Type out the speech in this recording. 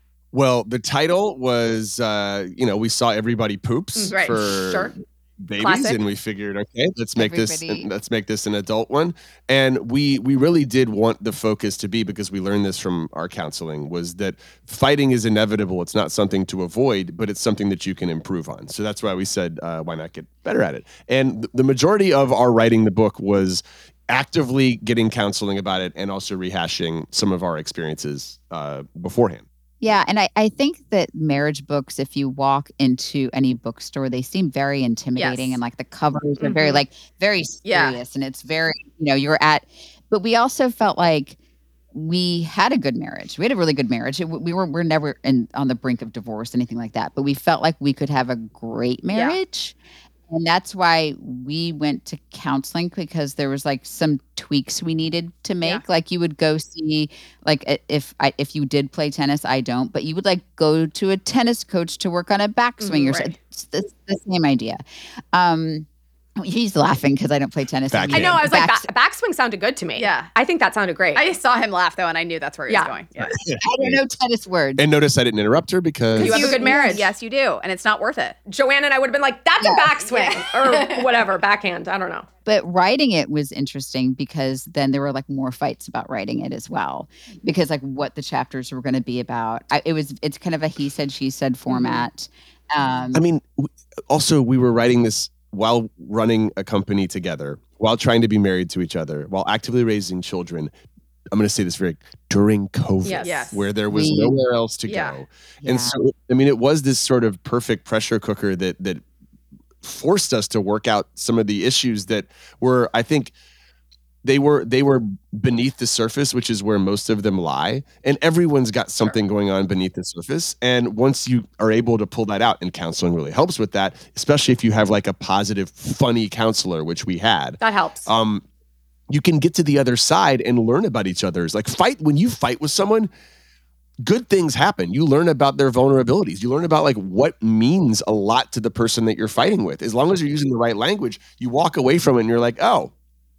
Well, the title was, uh, you know, we saw everybody Mm, poops Right, for sure. babies, Classic. and we figured, okay, let's make Everybody- this let's make this an adult one. And we we really did want the focus to be because we learned this from our counseling was that fighting is inevitable. It's not something to avoid, but it's something that you can improve on. So that's why we said, uh, why not get better at it? And th- the majority of our writing the book was actively getting counseling about it and also rehashing some of our experiences uh, beforehand. Yeah, and I, I think that marriage books, if you walk into any bookstore, they seem very intimidating Yes. Mm-hmm. and like the covers are very like very serious Yeah. and it's very, you know, you're at but we also felt like we had a good marriage. We had a really good marriage. It, we were we're never in, on the brink of divorce, anything like that. But we felt like we could have a great marriage, and that's why we went to counseling because there was like some tweaks we needed to make. Like you would go see like i- if I if you did play tennis, I don't, but you would like go to a tennis coach to work on a backswing Mm, or right. something. It's the, the same idea. Um, he's laughing because I don't play tennis. and Backhand. I know. I was like, Backs- back, backswing sounded good to me. Yeah. I think that sounded great. I just saw him laugh though, and I knew that's where he Yeah. was going. Yeah. I don't know tennis words. And notice I didn't interrupt her because You have a You- good yes. marriage. Yes, you do, and it's not worth it. Joanne and I would have been like, that's a backswing or whatever, backhand. I don't know. but writing it was interesting because then there were like more fights about writing it as well because like what the chapters were going to be about I, it was it's kind of a he said she said format um I mean, w- also we were writing this while running a company together, while trying to be married to each other, while actively raising children. I'm going to say this very during COVID, Yes. Yes. where there was We- nowhere else to Yeah. go, yeah. and so I mean, it was this sort of perfect pressure cooker that that forced us to work out some of the issues that were, I think, they were they were beneath the surface, which is where most of them lie. And everyone's got something going on beneath the surface. And once you are able to pull that out, and counseling really helps with that, especially if you have like a positive, funny counselor, which we had. That helps. Um, you can get to the other side and learn about each other's like fight when you fight with someone good things happen you learn about their vulnerabilities you learn about like what means a lot to the person that you're fighting with as long as you're using the right language you walk away from it and you're like oh